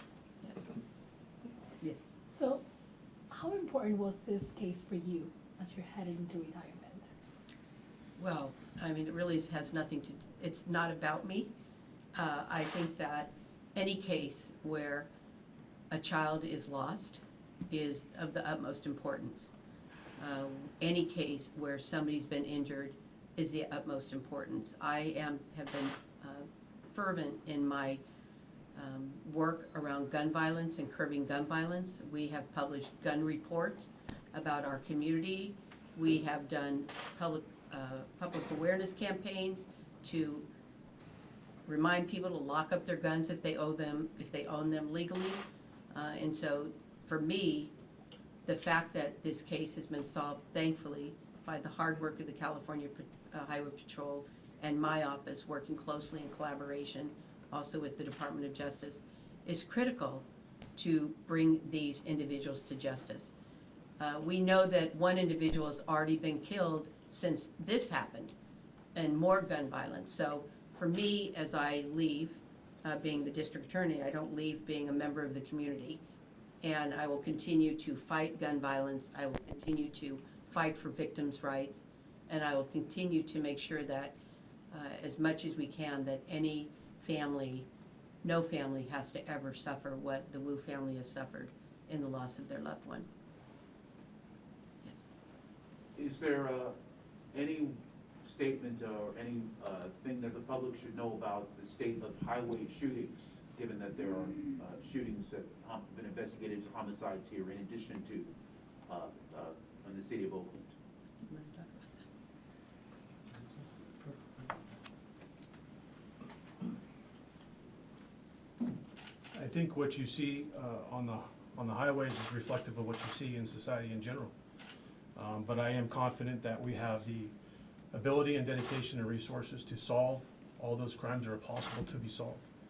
Yes. Yes. So, how important was this case for you as you're heading into retirement? Well, I mean, it really has nothing to, do. it's not about me. Uh, I think that any case where a child is lost is of the utmost importance. Uh, Any case where somebody's been injured is the utmost importance. I am, have been uh, fervent in my um, work around gun violence and curbing gun violence. We have published gun reports about our community. We have done public, uh, public awareness campaigns to remind people to lock up their guns if they owe them, if they own them legally. Uh, And so, for me, the fact that this case has been solved thankfully by the hard work of the California uh, Highway Patrol and my office, working closely in collaboration, also with the Department of Justice, is critical to bring these individuals to justice. Uh, We know that one individual has already been killed since this happened, and more gun violence. So for me, as I leave, uh, being the district attorney, I don't leave being a member of the community. And I will continue to fight gun violence, I will continue to fight for victims' rights, and I will continue to make sure that, uh, as much as we can, that any family, no family has to ever suffer what the Wu family has suffered in the loss of their loved one. Yes. Is there uh, any statement or any uh, thing that the public should know about the state of highway shootings, given that there are uh, shootings that have been investigated as homicides here in addition to uh, uh, in the city of Oakland? I think what you see uh, on the, on the highways is reflective of what you see in society in general. Um, But I am confident that we have the ability and dedication and resources to solve all those crimes that are possible to be solved.